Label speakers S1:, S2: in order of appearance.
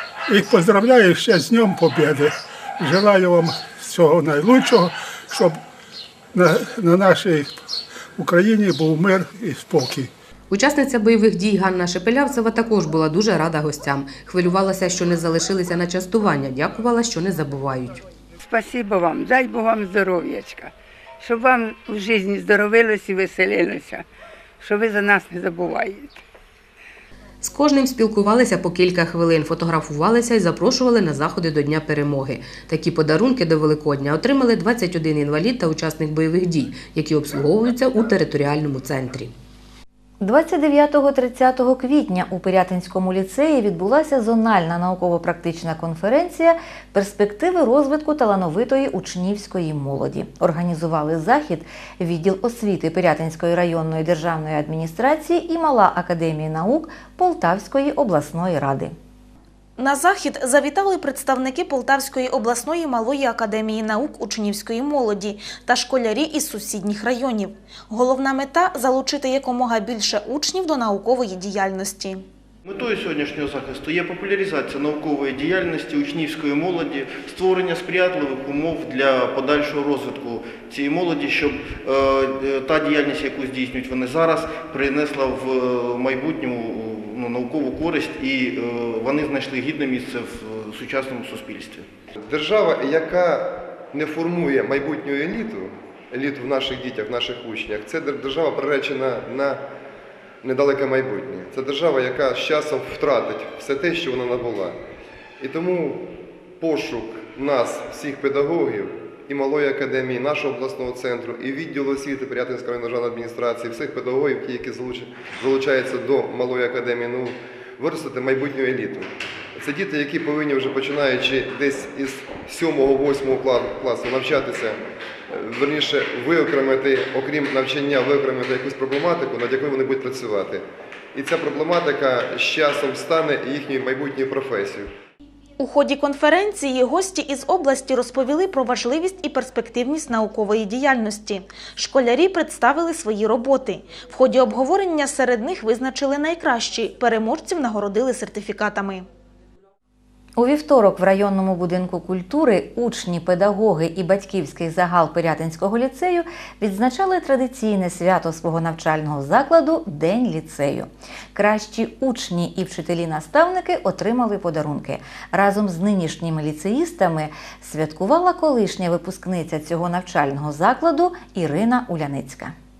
S1: и поздравляю ще з Днем Победы. Желаю вам всього найлучшого, щоб на, на нашій Україні був мир і спокій.
S2: Учасниця бойових дій Ганна Шепелявцева також була дуже рада гостям. Хвилювалася, що не залишилися на частування. Дякувала, що не забувають.
S3: Спасибо вам, дай Бог вам здоров'ячка, щоб вам в житті здоровилось і веселилося, що ви за нас не забуваєте.
S2: З кожним спілкувалися по кілька хвилин, фотографувалися і запрошували на заходи до Дня перемоги. Такі подарунки до Великодня отримали 21 інвалід та учасник бойових дій, які обслуговуються у територіальному центрі.
S4: 29-30 квітня у Пирятинському ліцеї відбулася зональна науково-практична конференція Перспективи розвитку талановитої учнівської молоді. Організували захід відділ освіти Пирятинської районної державної адміністрації і Мала академія наук Полтавської обласної ради.
S5: На захід завітали представники Полтавської обласної малої академії наук учнівської молоді та школярі із сусідніх районів. Головна мета залучити якомога більше учнів до наукової діяльності.
S6: Метою сьогоднішнього захисту є популяризація наукової діяльності учнівської молоді, створення сприятливих умов для подальшого розвитку цієї молоді, щоб е, е, та діяльність, яку здійснюють вони зараз, принесла в е, майбутньому ну, користь і е, вони знайшли гідне місце в е, сучасному суспільстві.
S7: Держава, яка не формує майбутню еліту, еліту в наших дітях, в наших учнях, це держава приречена на недалеке майбутнє. Це держава, яка з часом втратить все те, що вона набула. І тому пошук нас, всіх педагогів, і малої академії, нашого обласного центру, і відділу освіти Пирятинської районної адміністрації, всіх педагогів, ті, які залучаються до малої академії, ну, виростити майбутню еліту. Це діти, які повинні вже починаючи десь із 7-8 класу навчатися, е, верніше виокремити, окрім навчання, виокремити якусь проблематику, над якою вони будуть працювати. і ця проблематика з часом стане їхньою майбутньою професією.
S5: У ході конференції гості із області розповіли про важливість і перспективність наукової діяльності. Школярі представили свої роботи. В ході обговорення серед них визначили найкращі, переможців нагородили сертифікатами.
S4: У вівторок в районному будинку культури учні, педагоги і батьківський загал Пирятинського ліцею відзначали традиційне свято свого навчального закладу День ліцею. Кращі учні і вчителі-наставники отримали подарунки. Разом з нинішніми ліцеїстами святкувала колишня випускниця цього навчального закладу Ірина Уляницька.